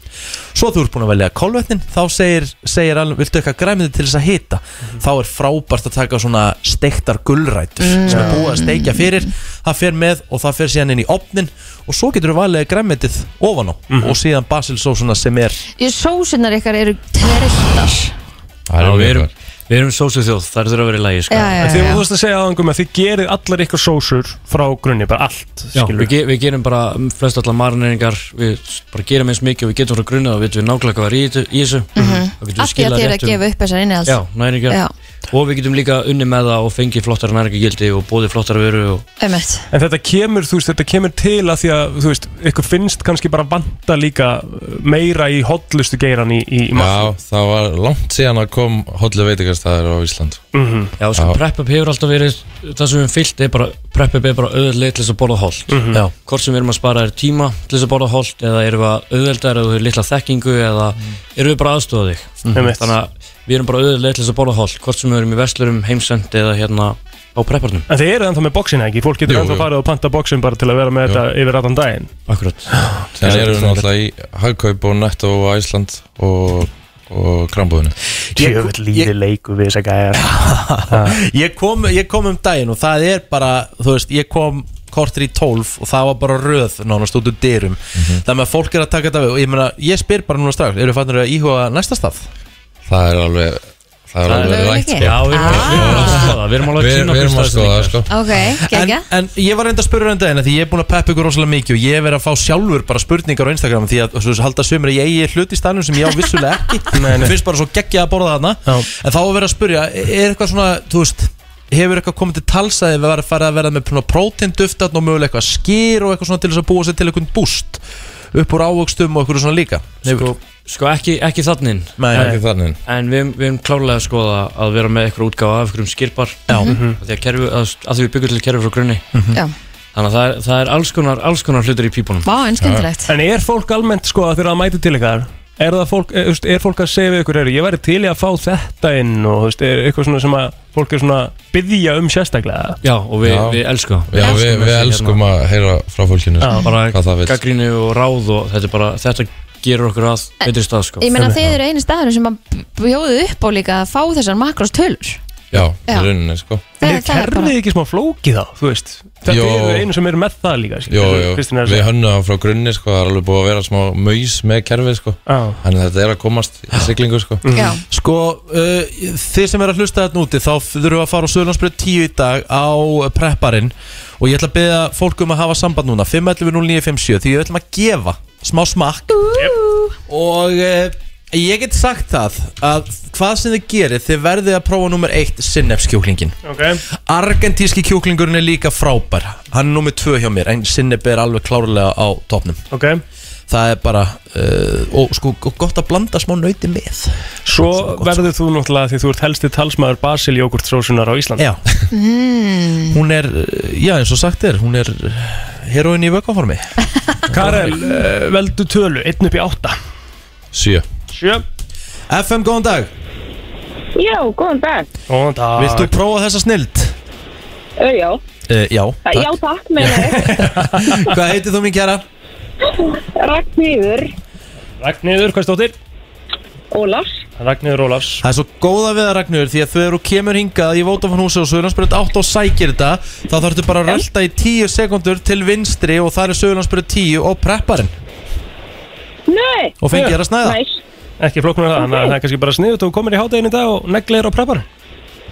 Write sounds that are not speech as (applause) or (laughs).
Svo þú ert búin að velja kolvetnin þá segir, segir alveg, viltu eitthvað græmiði til þess að hita Mhm. þá er frábært að taka svona steiktar gullrætur Mm. sem er búið að steikja fyrir það fer með og það fer síðan inn í opnin og svo getur þú valið græmiðið ofan á Mhm. og síðan basilsósuna sem er Jú, Sósunar ykkar eru trilltar. Já, við erum, við erum sósu þjóð, það er þurfa að vera í lagi sko. Já, Eh, já, En Þið voru að segja aðan Gummi að þið gerið allar ykkur sósur frá grunni, bara allt Já, skilurðu. við, ge við gerum bara flest allar marineringar við bara gerum eins mikið og við getum frá grunna og vitum við nákvæmlega hvað er í, þetta- í þessu mm -hmm. Mhm. Af því að þið eru að gefa upp þessar innihalds. Já, næringar Já. og við getum líka unni með það og fengið flottara næringagildi og bóði flottara vöru og Einmitt. En þetta kemur, þú veist, þetta kemur til að því að, þú veist, ykkur finnst kannski bara vanta líka meira í hotlustu geiran í, í, í Já, það var langt síðan að kom hóllu veitingastæðir á Ísland Mhm. Já, sko, prep-up hefur alltaf verið það sem við höfum fyllt er bara, prep-up er bara auðveldlega til þess að borða holt Mhm. Já. hvort sem við erum að spara er tíma til þess að borða holt eða erum við að auðveldar eða við litla þekkingu eða erum við bara aðstofa þig Mhm. Einmitt. þannig að við erum bara auðveldlega til þess að borða holt hvort sem við erum í verslurum, heimsend eða hérna á prepparnum En þið eru ennþá með bóksina ekki, fólk getur Jú, ennþá jú. farið og panta bóksin bara til að vera með Jú. þetta yfir allan daginn Akkurat Þannig erum við náttúrulega í hagkaup og netto á Ísland og, og krambúðinu Tjöfull lífi leiku við þess að sko. gæja ég kom, ég kom um daginn og það er bara þú veist, ég kom kortir í 12 og það var bara röð nánast út úr dyrum Mhm. þannig að fólk er að taka þetta við og ég, meina, ég spyr bara núna strax, eru fannir að íhuga næsta stað? Það er alveg Það er alveg rætt sko. Já, við erum alveg- við erum alveg að skoða, við erum alveg að Við- kynna Við erum að okkur skoða staðsetningar. sko. Ah, Ok, en, geggja. en ég var reynda að spyrja um daginn af Því ég er búin að peppa ykkur rosalega mikið Og ég er verið að fá sjálfur bara spurningar á Instagram Því að svo, halda sömur að ég eigi hlut í stanum Sem ég á vissulega ekki (laughs) Nei, Mér nei. finnst bara svo geggjað að borða þarna En þá er verið að spyrja, er eitthvað svona, þú veist hefur eitthvað komið til talsaði við varum að fara að vera með prótinduft og mögulega eitthvað skýr og eitthvað svona til þess að búa sér til eitthvað búst upp úr ávöxtum og eitthvað svona líka Sko, sko ekki, ekki þannin Nei, en, ekki þannin. En við, við erum klárlega að skoða að vera með eitthvað útgáfa af einhverjum skirpar Já. Mhm. Af Því að, kerfi, að, að því við byggjum til kerfi frá grunni Já. Þannig að það er, það er alls, konar, alls konar hlutur í pípunum Vá, en skemmtilegt. En er fólk almennt sko að þeirra að mæta til ykkar? Er, það fólk, er, þú veist, er fólk að segja við ykkur, er, ég væri til í að fá þetta inn og þú veist, er eitthvað svona sem að fólk er svona að byggja um sérstaklega? Já, og við, við elskum hérna- það. Já, við, við elskum að heyra frá fólkinu Já, sko, bara hvað það vil gaggríni og ráð og þetta, er bara, þetta gerur okkur að betri stað sko. Ég meina þeir eru eini staður sem að bjóðu upp á líka að fá þessar makrostölur Já, í Já. rauninni sko Er Það- það er bara- kerfið ekki smá flókið þá, þú veist? Þetta Jó. eru einu sem eru með það líka, Jó, skilur, jó, Kristín er við að segja. hönnum það frá grunni sko, það er alveg búið að vera smá maus með kerfið sko Já. Þannig að þetta er að komast í siglingu sko Já. Sko, uh, þið sem er að hlusta þetta úti þá þurfum við að fara á Söðlandsbröð 10 í dag á uh, prepparinn og ég ætla að beða fólk um að hafa samband núna 511-0957 því við ætlum að gefa smá smakk og uh, ég get sagt það að hvað sem þið gerir þið verðið að prófa nummer 1 sinnefskjúklingin okay. Argentíski kjúklingurinn er líka frábær hann er nummer 2 hjá mér en sinnef er alveg klárlega á topnum okay. það er bara uh, og sko og gott að blanda smá nöyti með Svo verður þú náttúrulega því þú ert helsti talsmaður basiljógurtrósunar á Íslandi. Já. Mm. hún er, uh, já eins og sagt er hún er heroin í vökkaformi Karel, uh, veldu tölu, 1 upp í 8. Sjö 7. FM, góðan dag Já, góðan dag. Góðan dag Vilt þú prófa þessa snild? Ö, Eh, já. Uh, já, Takk. Já, takk með þér. (laughs) Hvað heitir þú mín kæra? Ragnhýður Ragnhildur, hvað stóttir? Ólafs. Ragnhildur Ólafs Það er svo góða við það Ragnhildur því að þegar þú kemur hingað í Vótafón húsi og Söðurlandsbyrjut 8 og sækir þetta þá þarftu bara að rölda í 10 sekundur til vinstri og það er Söðurlandsbyrjut 10 og prepparinn Nei. Og fengið þér að snæða. Næs. Ekki flóknar það, þannig að það er kannski bara sniðut og þú komir í hátægin í dag og neglir á preppar